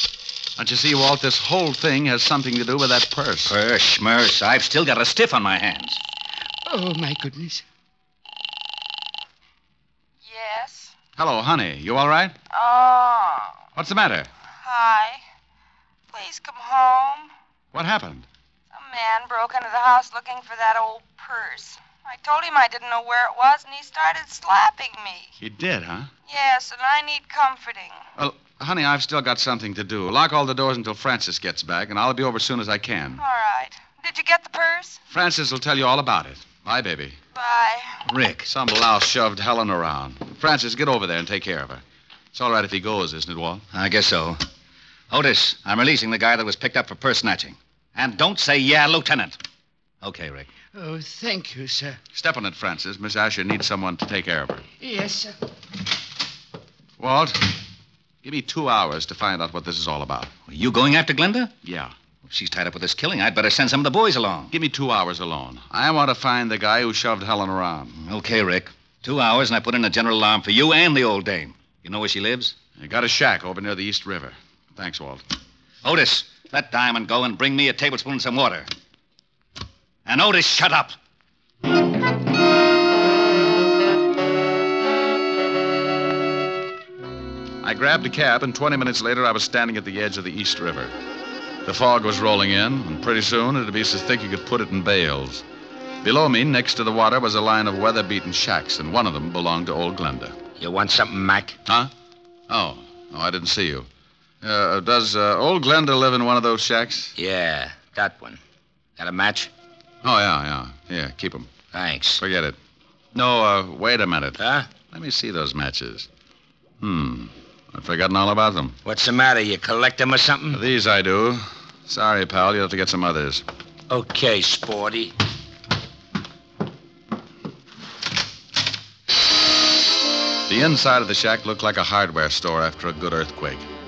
Don't you see, Walt, this whole thing has something to do with that purse. Purse, schmurse. I've still got a stiff on my hands. Oh, my goodness. Yes. Hello, honey. You all right? Oh, What's the matter? hi. Please come home. What happened? A man broke into the house looking for that old purse. I told him I didn't know where it was, and he started slapping me. You did, huh? Yes, and I need comforting. Well, honey, I've still got something to do. Lock all the doors until Francis gets back, and I'll be over as soon as I can. All right. Did you get the purse? Francis will tell you all about it. Bye, baby. Bye. Rick. Some louse shoved Helen around. Francis, get over there and take care of her. It's all right if he goes, isn't it, Walt? I guess so. Otis, I'm releasing the guy that was picked up for purse snatching. And don't say, yeah, Lieutenant. Okay, Rick. Oh, thank you, sir. Step on it, Francis. Miss Asher needs someone to take care of her. Yes, sir. Walt, give me two hours to find out what this is all about. Are you going after Glenda? Yeah. If she's tied up with this killing, I'd better send some of the boys along. Give me two hours alone. I want to find the guy who shoved Helen around. Okay, Rick. Two hours, and I put in a general alarm for you and the old dame. You know where she lives? I got a shack over near the East River. Thanks, Walt. Otis, let Diamond go and bring me a tablespoon and some water. And Otis, shut up. I grabbed a cab, and 20 minutes later, I was standing at the edge of the East River. The fog was rolling in, and pretty soon it'd be so thick you could put it in bales. Below me, next to the water, was a line of weather beaten shacks, and one of them belonged to old Glenda. You want something, Mac? Huh? Oh, oh, I didn't see you. Uh, does uh, old Glenda live in one of those shacks? Yeah, that one. Got a match? Oh, yeah, yeah. Yeah, keep 'em. Thanks. Forget it. No, uh, wait a minute. Huh? Let me see those matches. Hmm. I've forgotten all about them. What's the matter? You collect them or something? These I do. Sorry, pal. You'll have to get some others. Okay, Sporty. The inside of the shack looked like a hardware store after a good earthquake.